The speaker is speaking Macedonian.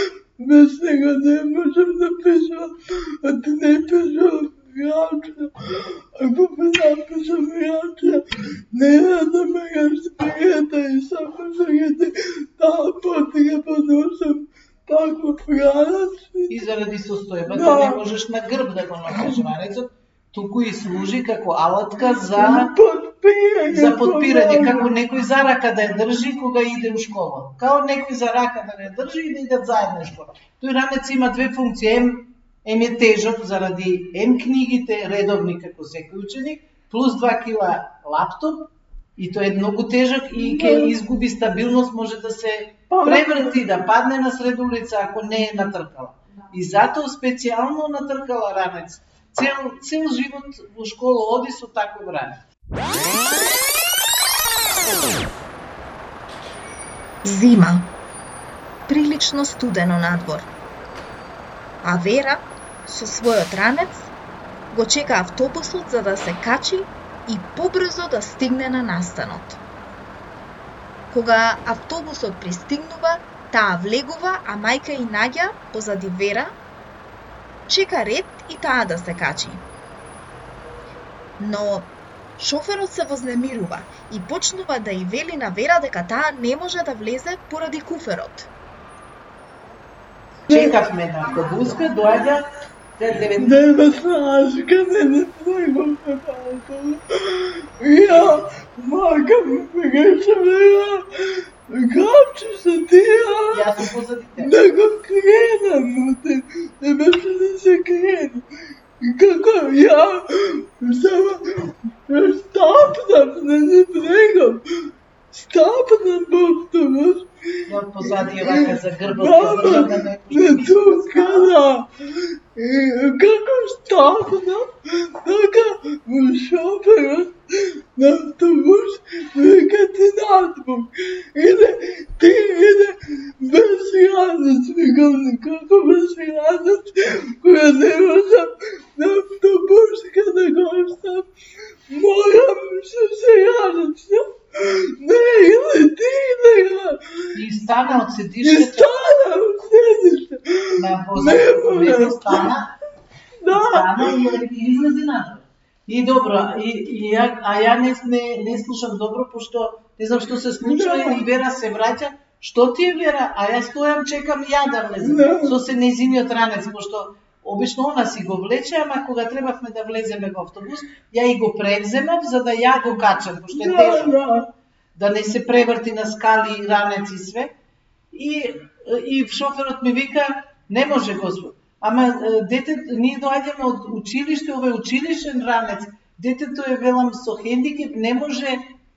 без него не можам да пишам, од не пишам граđа, ако ме напишам граđа, не да ме ga спијета и само да ги таа потега поносам тако гранаc. И заради состојбата Да. не можеш на грб да го носиш ранецот, туку и служи како алатка за Подпирање. за подпирање, како некој за рака да ја држи кога иде у школа. Као некој за рака да не држи и да идат заедно у школа. Тој ранец има две функции, ем, ем е тежок заради ем книгите редовни како секој ученик, плюс 2 кила лаптоп, и тој е многу тежок и ќе изгуби стабилност, може да се преврти, да падне на сред улица ако не е натркала. И затоа специјално натркала ранец. Цел, цел живот во школа оди со таков ранец. Зима. Прилично студено надвор. А Вера, со својот ранец, го чека автобусот за да се качи и побрзо да стигне на настанот. Кога автобусот пристигнува, таа влегува, а мајка и Наѓа, позади Вера, чека ред и таа да се качи. Но шоферот се вознемирува и почнува да и вели на Вера дека таа не може да влезе поради куферот. Чекавме на автобуска, доаѓа за 9 Нема слашка, не не требам се палко. Ја, мака ми пегеше ја, качи се тија, Јас сум позади тебе. да го кренам, но те, не беше да се крена. И како ја, само Стапнав на брегом. Стапнав во автобус. Но позади вака за грбот Мама, држа да не не тука, да. И како стапнав, така во шоферот на автобус века ти надвор. Иде, ти иде без градус, викам, како без градус, која не можам на автобус каде го оставам. Морам се сегадачно. Не, или ти, или И стана од И седишето стана у седиште. на Не возачот, може. него стана, Да. стана и и излезе надвор. И добро, и, и ја, а ја не, не, не слушам добро, пошто не знам што се случува Да. и Вера се враќа. Што ти е Вера? А јас стојам, чекам ја да влезем. Да. Со се незиниот ранец, пошто обично она си го влече, ама кога требавме да влеземе во автобус, ја и го превземав за да ја го качам, пошто е Да, тежко да. да не се преврти на скали и ранец и све. И, и шоферот ми вика, не може господ. Ама дете, ние доаѓаме од училиште, ова е училишен ранец. Детето е, велам, со хендикеп, не може